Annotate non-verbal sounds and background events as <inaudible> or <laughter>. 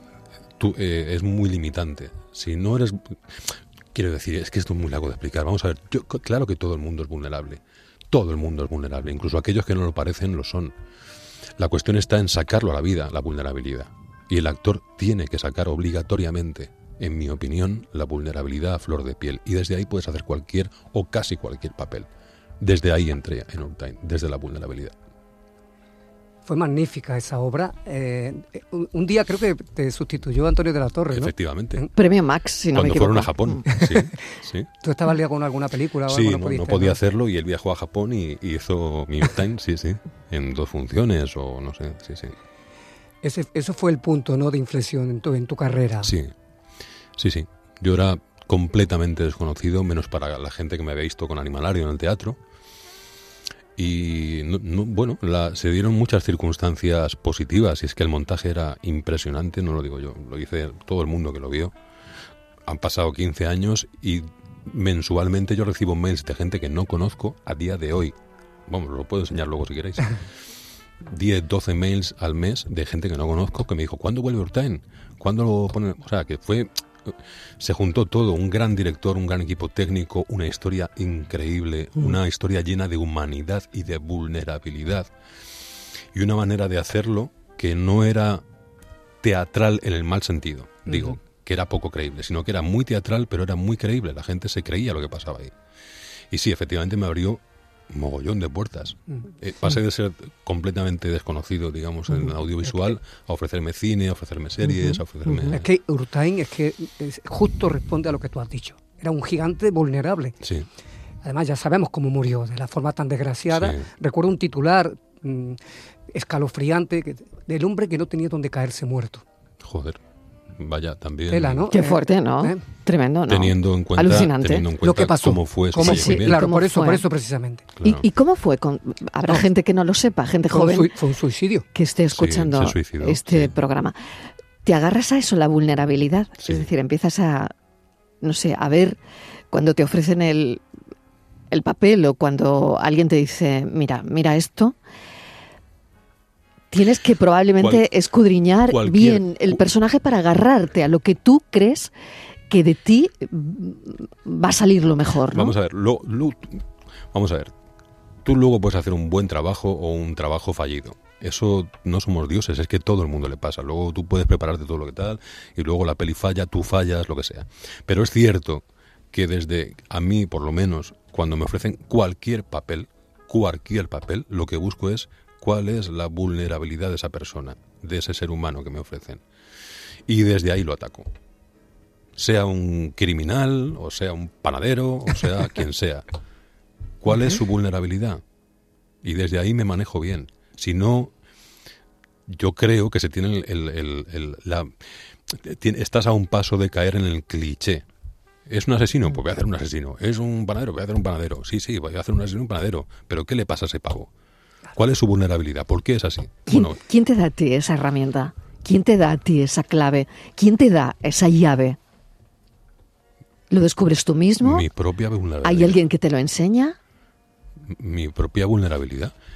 tú, eh, es muy limitante. Si no eres... Quiero decir, es que esto es muy largo de explicar. Vamos a ver, yo, claro que todo el mundo es vulnerable. Todo el mundo es vulnerable. Incluso aquellos que no lo parecen lo son. La cuestión está en sacarlo a la vida, la vulnerabilidad. Y el actor tiene que sacar obligatoriamente, en mi opinión, la vulnerabilidad a flor de piel. Y desde ahí puedes hacer cualquier o casi cualquier papel. Desde ahí entré en On Time, desde la vulnerabilidad. Fue magnífica esa obra. Eh, un, día creo que te sustituyó Antonio de la Torre, ¿no? Efectivamente. Premio Max, si no me Cuando equivoco. fueron a Japón. Sí, <laughs> sí. ¿Tú estabas liado con alguna película o Sí, algo? no, no pudiste, podía hacerlo y él viajó a Japón y, y hizo New Times, sí, sí, en dos funciones o no sé, sí, sí. Ese, eso fue el punto ¿no? de inflexión en tu, en tu carrera. Sí, sí, sí. Yo era completamente desconocido, menos para la gente que me había visto con Animalario en el teatro. Y no- no- bueno, la- se dieron muchas circunstancias positivas y es que el montaje era impresionante, no lo digo yo, lo dice todo el mundo que lo vio. Han pasado 15 años y mensualmente yo recibo mails de gente que no conozco a día de hoy. Vamos, lo puedo enseñar luego si queréis. <laughs> 10, 12 mails al mes de gente que no conozco que me dijo, ¿cuándo vuelve Urtain? ¿Cuándo lo ponen? O sea, que fue... Se juntó todo, un gran director, un gran equipo técnico, una historia increíble, Mm. una historia llena de humanidad y de vulnerabilidad. Y una manera de hacerlo que no era teatral en el mal sentido, digo, que era poco creíble, sino que era muy teatral, pero era muy creíble, la gente se creía lo que pasaba ahí. Y sí, efectivamente me abrió mogollón de puertas. Eh, pasé de ser completamente desconocido, digamos, en Ujú. audiovisual, a ofrecerme cine, a ofrecerme series, a ofrecerme... Es que Urtain es que es- justo responde a lo que tú has dicho. Era un gigante vulnerable. Sí. Además, ya sabemos cómo murió, de la forma tan desgraciada. Sí. Recuerdo un titular mm, escalofriante que- del hombre que no tenía donde caerse muerto. Joder, vaya, también... Tela, ¿no? Qué Eh, fuerte, ¿no? ¿eh? Tremendo, ¿no? Teniendo en cuenta, Alucinante. teniendo en Lo que pasó. cómo fue ¿Cómo fallecimiento. Claro, ¿Cómo por eso, fue? por eso precisamente. ¿Y, y cómo fue? Con, habrá gente que no lo sepa, gente Fue joven fue un suicidio. que esté escuchando suicidó, este programa. Te agarras a eso, la vulnerabilidad. Sí. Es decir, empiezas a, no sé, a ver cuando te ofrecen el, el papel o cuando alguien te dice, mira, mira esto, tienes que probablemente Cual- escudriñar cualquier- bien el personaje para agarrarte a lo que tú crees que de ti mm, va a salir lo mejor, ¿no? Vamos a ver, lo- lo- vamos a ver. Tú luego puedes hacer un buen trabajo o un trabajo fallido. Eso no somos dioses, es que todo el mundo le pasa. Luego tú puedes prepararte todo lo que tal y luego la peli falla, tú fallas, lo que sea. Pero es cierto que desde a mí, por lo menos, cuando me ofrecen cualquier papel, cualquier papel, lo que busco es cuál es la vulnerabilidad de esa persona, de ese ser humano que me ofrecen. Y desde ahí lo ataco sea un criminal, o sea un panadero, o sea <laughs> quien sea. ¿Cuál es su vulnerabilidad? Y desde ahí me manejo bien. Si no, yo creo que se tiene el, el- el- el- la, estás a un paso de caer en el cliché. ¿Es un asesino? Pues voy a hacer un asesino. ¿Es un panadero? Voy a hacer un panadero. Sí, sí, voy a hacer un asesino, un panadero. Pero ¿qué le pasa a ese pavo? ¿Cuál es su vulnerabilidad? ¿Por qué es así? ¿Quién, Bueno, quién te da a ti esa herramienta? ¿Quién te da a ti esa clave? ¿Quién te da esa llave? ¿Lo descubres tú mismo? mi propia vulnerabilidad. ¿Hay alguien que te lo enseña? mi propia vulnerabilidad.